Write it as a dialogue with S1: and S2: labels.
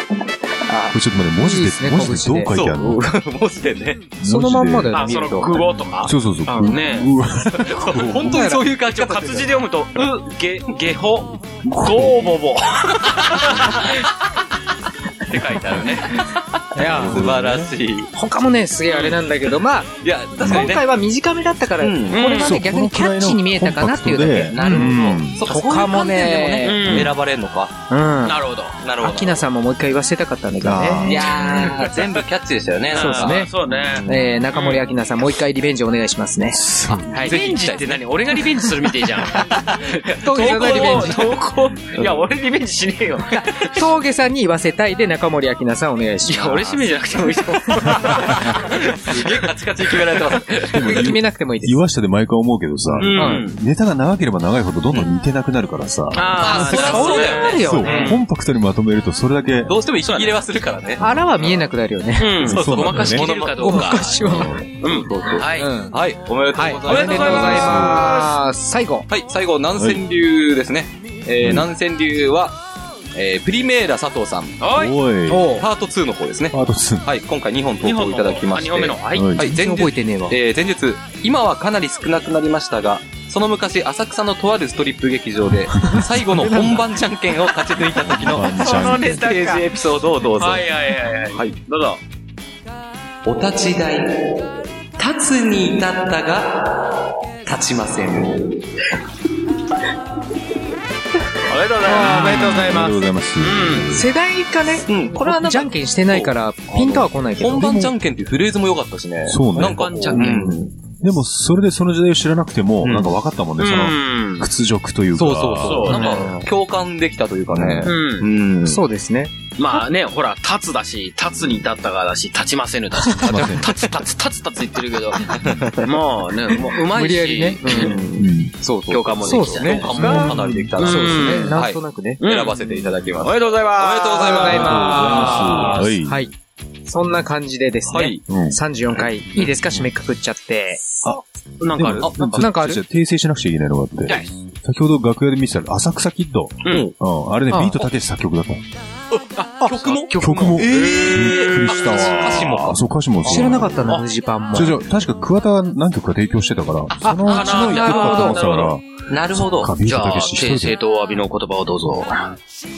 S1: れちょっと待って、文字
S2: いい
S1: で
S2: ですね、
S1: 文字でどう書いてあるの
S3: そう、文字でね。
S2: そのまんまだよね
S4: あ、その、久保とか。
S1: そうそうそう。
S4: あのね
S1: うわ
S3: 本当にそういう感じだったん
S4: 活
S3: だよ
S4: 字で読むと、う、げ、げほ、ごぼぼ。って書いてあるね。
S2: いや、
S3: 素晴らしい。
S2: 他もね、すげえあれなんだけど、まあ、
S3: いや、確か
S2: 今
S3: にね。
S2: 回は短めだったから、こ
S3: うん
S2: れが
S1: そ
S2: ね、
S1: う
S2: 逆にキャッチーに見えたかなっていうだけ。
S1: このく
S2: なるほ
S1: うん
S3: そうか
S2: 他もね
S3: そういう観点でも
S4: うん
S3: 選ばれるのか。
S2: ど。うん。
S4: なるほど。
S3: なるほど。
S2: 秋菜さんももう一回言わせたかったんだけど
S1: あー
S2: ね。
S3: いやー、全部キャッチでしたよね。
S2: そうですね
S4: あそうね。
S2: えー、中森明菜さん、もう一回リベンジお願いしますね。
S4: リベンジって何俺がリベンジするみてえ じゃん。
S2: 峠さんがリベンジ。
S4: 投稿投稿いや、俺リベンジしねえよ。
S2: 峠さんに言わせたいで、中森明菜さんお願いし
S4: い
S2: ます。
S4: や、俺指名じゃなくてもいいと思う。すげえカチカチに決められてます。
S2: 決めなくてもいいです。
S1: 岩下で毎回思うけどさ、
S4: うん。
S1: ネタが長ければ長いほどどんどん似てなくなるからさ、
S4: ああ、そりゃ
S2: 顔
S4: そう
S2: に
S4: だよ
S2: な
S4: ね。
S2: るよ
S1: そう
S2: ね。、
S1: コンパクトにまとめるとそれだけ、
S3: どうしても息切れはするからね。
S2: あらは見えなくなるよね。
S4: うん。
S1: そうそう
S4: ごまかしきれるかどうか。
S2: 昔は。
S4: うん。はい。
S2: うん。
S3: はい、おめでとうございます。
S2: おめでとうございます。最後。
S3: はい、最後、南千流ですね。えー南千流は、えープリメーラ佐藤さん、
S4: はい。
S1: おい、
S2: おう
S3: パート2の方ですね。
S1: パート2。
S3: はい、今回2本投
S4: 二
S3: 稿
S4: 本
S3: いただきまし
S4: 2
S3: て。
S4: 本目の。は
S1: はい
S4: い。
S3: はい、前
S2: 全然覚え
S3: 日、
S2: てねえわ。
S3: えー前日、今はかなり少なくなりましたが、その昔、浅草のとあるストリップ劇場で、最後の本番じゃんけんを勝ち抜いた時の、
S1: ワンちゃん
S4: ネ
S3: ステージエピソードをどうぞ。
S4: はいはいはいはい。どうぞ。
S3: お立ち台、立つに至ったが、立ちません。
S1: あ
S4: おめでとうございます。おめでとうござい
S1: りがとうございます。
S2: 世代かね、
S3: うん、これはなん
S2: じゃ
S3: か、
S2: んけんしてないから、ピンとは来ないけど。
S3: 本番じゃんけんっていうフレーズも良かったしね。
S1: そうね
S3: なんかこう、
S4: 本番じゃんけん
S3: う
S1: でも、それでその時代を知らなくても、
S3: ん
S1: なんか分かったもんね、その、
S4: うん。うん。
S1: 屈辱というか。
S3: そうそうそ
S4: そ
S3: う。
S4: うね
S3: なんか、共感できたというかね。
S4: うん。
S3: ん
S2: そうですね。
S4: まあね、ほら、立つだし、立つに至ったがだし、立ちませぬだし、立
S1: ません
S4: つ、立つ、立つ、立つ言ってるけど、まあね、もううま
S2: 無
S4: いし、
S2: 理やりね
S1: うん。
S3: そうそう。
S4: 共感もできちゃう。
S2: ね
S3: 共感もかなりできたな
S4: うん
S3: そうですね。
S2: な
S3: は
S2: ん
S3: い
S2: と。なくね。
S4: うん
S3: 選ばせていただきま
S4: お
S3: す。
S4: めでとうございます。
S3: おめでとうございま
S1: ありがとう
S4: おめでとうご
S3: す
S1: ございます。は。
S2: はいい。そんな感じでです
S3: は
S2: ね。
S3: い。
S1: うん。
S2: 34回、いいですか締めくくっちゃって。
S4: なんかあ
S1: で
S4: る
S1: も
S2: なんかなんかある
S1: ちょっと訂正しなくちゃいけないのがあって。
S4: はい
S1: 先ほど楽屋で見てた浅草キッド。
S4: うん
S1: うん。あれね、
S2: ああ
S1: ビートたけし作曲だったの。
S3: 曲も
S1: 曲も。えびっくりしたわ。
S3: 歌詞も
S1: あ、そう、歌詞もそう。
S2: 知らなか
S1: っ
S2: ったな、フジパンも
S1: そ。うそう。確か桑田が何曲か提供してたから、そのうちの一曲だと思ってた
S4: なる
S1: から、
S4: なるほ
S1: どそっかビー
S4: じ
S1: ト
S4: ゃ
S1: た
S4: あ、
S1: けし一人で
S4: 訂正とお詫びの言葉をどう ぞ。